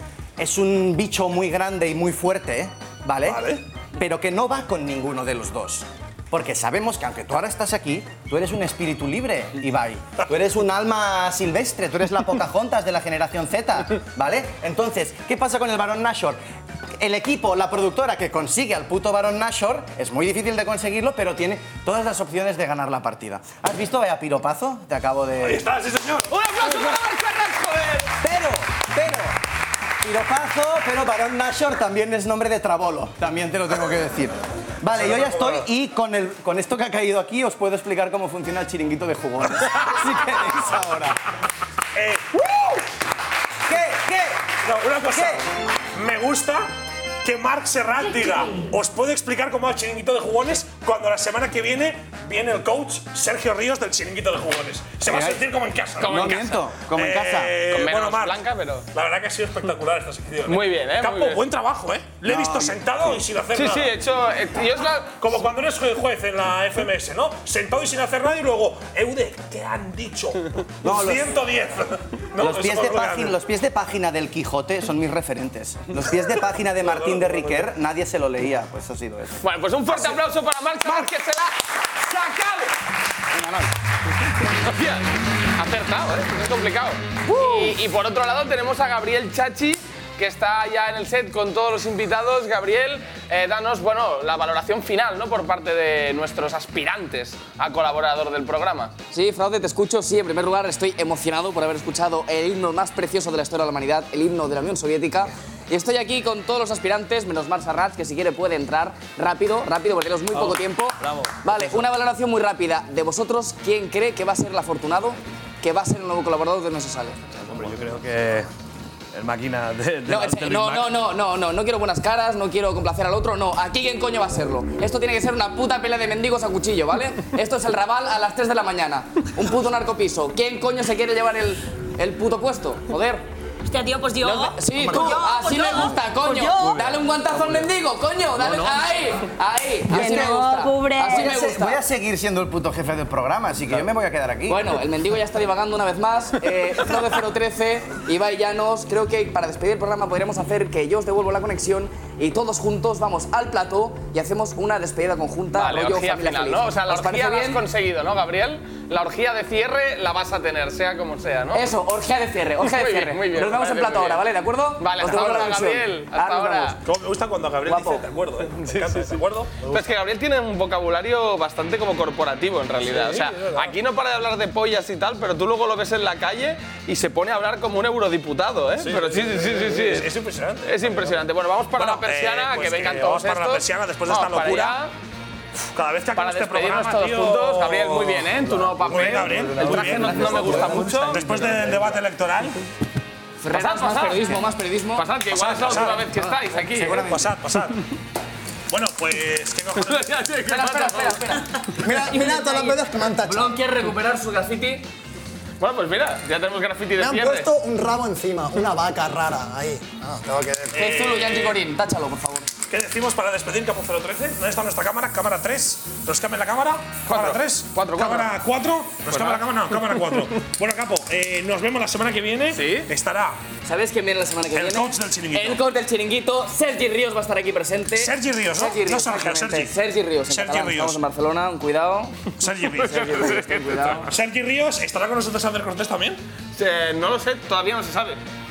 es un bicho muy grande y muy fuerte, ¿vale? Vale. Pero que no va con ninguno de los dos. Porque sabemos que aunque tú ahora estás aquí, tú eres un espíritu libre, Ibai. Tú eres un alma silvestre, tú eres la Pocahontas de la generación Z, ¿vale? Entonces, ¿qué pasa con el varón Nashor? El equipo, la productora que consigue al puto varón Nashor, es muy difícil de conseguirlo, pero tiene todas las opciones de ganar la partida. ¿Has visto? Vaya piropazo, te acabo de... Ahí está, sí, señor. ¡Un aplauso para Marc Ferrer, joder! Pero, pero, piropazo, pero Barón Nashor también es nombre de Trabolo. También te lo tengo que decir. Vale, yo ya estoy y con, el, con esto que ha caído aquí os puedo explicar cómo funciona el chiringuito de jugones. si queréis ahora. ¡Uh! Eh, ¿Qué? ¿Qué? no, una cosa. Me gusta que Marc Serrat diga, os puedo explicar cómo va el chiringuito de jugones cuando la semana que viene viene el coach Sergio Ríos del chiringuito de jugones. Se va a Sí, hay- sentir como en casa. Como no en casa. miento, como en Eh, casa. Con menos bueno, Marc, blanca, pero- La verdad que ha sido espectacular esta sección. Muy bien, eh, muy Campo, bien. buen trabajo, ¿eh? Le he visto sentado y sin hacer Sí, nada. sí, he hecho. eh, Yo es la. Como cuando eres jue- juez en la FMS, ¿no? Sentado y sin hacer nada y luego, Eude, ¿qué han dicho? No, los- 110. los, eso pies me de acuerdo que página, eran. los pies de página del Quijote son mis referentes. Los pies de página de Martín de Riquer, nadie se lo leía. Pues ha sido eso. Bueno, pues un fuerte aplauso para Marc Ferrer, que se la ha sacado. Hostia, acertado, ¿eh? No es complicado. Y, y por otro lado tenemos a Gabriel Chachi, que está ya en el set con todos los invitados. Gabriel, eh, danos, bueno, la valoración final, ¿no? Por parte de nuestros aspirantes a colaborador del programa. Sí, Fraude, te escucho. Sí, en primer lugar, estoy emocionado por haber escuchado el himno más precioso de la historia de la humanidad, el himno de la Unión Soviética. Y estoy aquí con todos los aspirantes, menos Marc Sarrat, que si quiere puede entrar rápido, rápido, porque tenemos muy poco tiempo. Vale, una valoración muy rápida. De vosotros, ¿quién cree que va a ser el afortunado, que va a ser el nuevo colaborador de No se sale? Hombre, yo creo que. El máquina de, de No, la- en serio, del no, Big no, Mac. no, no, no, no quiero buenas caras, no quiero complacer al otro, no. Aquí quién coño va a serlo. Esto tiene que ser una puta pelea de mendigos a cuchillo, ¿vale? Esto es el Raval a las 3 de la mañana. Un puto narcopiso. ¿Quién coño se quiere llevar el, el puto puesto? Joder. Hostia, tío, pues yo. Sí, Pues tú, yo, pues así yo, me gusta, pues coño. yo. Dale un guantazo al mendigo, coño. Dale, no. ahí, ahí. Así me gusta. Así me gusta. Voy a seguir siendo el puto jefe del programa, así que yo me voy a quedar aquí. Bueno, el mendigo ya está divagando una vez más. Eh, 9013, Ibai Llanos. Creo que para despedir el programa podríamos hacer que yo os devuelvo la conexión y todos juntos vamos al plató y hacemos una despedida conjunta. Vale, Ah, rollo orgía familia final, feliz. ¿no? O sea, la ¿Os parece orgía la has bien? conseguido, ¿no, Gabriel? La orgía de cierre la vas a tener, sea como sea, ¿no? Eso, orgía de cierre, orgía de Muy bien, cierre. muy bien, Nos vemos me en parece plato muy ahora, bien. ¿vale? ¿De acuerdo? Vale, Os hasta devuelvo la ahora, conexión. Gabriel. Hasta nos ahora. vamos. Como me gusta cuando Gabriel Guapo. dice, de acuerdo, ¿eh? Me encanta, ¿de acuerdo? Pero es que Gabriel tiene un vocabulario bastante como corporativo en realidad. o sea, aquí no para de hablar de pollas y tal, pero tú luego lo ves en la calle y se pone a hablar como un eurodiputado, ¿eh? pero sí, sí, sí, sí. sí. Es, es impresionante. Es impresionante. Bueno, vamos para Bueno, la persiana, eh, pues que vengan que todos vamos para la estos. persiana después de Vamos esta para locura. allá. Cada vez que acaba Para este despedirnos programa, todos tío. juntos, Gabriel, muy bien, ¿eh? En tu nuevo papel. Muy bien, Gabriel. El muy traje bien. no, no me gusta mucho. Después del debate electoral, Ferreras, Pasad, más pasad. periodismo, más periodismo. Pasad, que igual es la pasad. última vez que estáis aquí. ¿eh? pasad, pasad. Bueno, pues, ¿qué cojones? Ya sé que Espera, espera, pasa. espera, espera. Mira, mira todas las veces que me han tachado. Blon quiere recuperar su graffiti. Bueno, pues mira, ya tenemos graffiti Me de han cierre. puesto un rabo encima, una vaca rara ahí. Ah, tengo que. Que Zulu Yanji Corín, táchalo, por favor. ¿Qué decimos para despedir Capo 013? ¿Dónde está nuestra cámara? Cámara 3. ¿Nos cambia la cámara? Cuatro. Cámara 3. Cuatro, cuatro. Cámara 4. Pues ¿Nos cambia la cámara? No, cámara 4. bueno, Capo, eh, nos vemos la semana que viene. Sí. Estará ¿Sabéis quién viene la semana que el viene? coach del chiringuito. El coach del chiringuito, Sergi Ríos va a estar aquí presente. Sergi Ríos, ¿no? Sergi Ríos, No Sergio, exactamente. Sergi. Sergi Ríos, en Sergi catalán. Ríos. Estamos en Barcelona, un cuidado. Sergi Ríos. Ten cuidado. Sergi Ríos, ¿estará con nosotros Ander Cortés también? Eh, no lo sé, todavía no se sabe.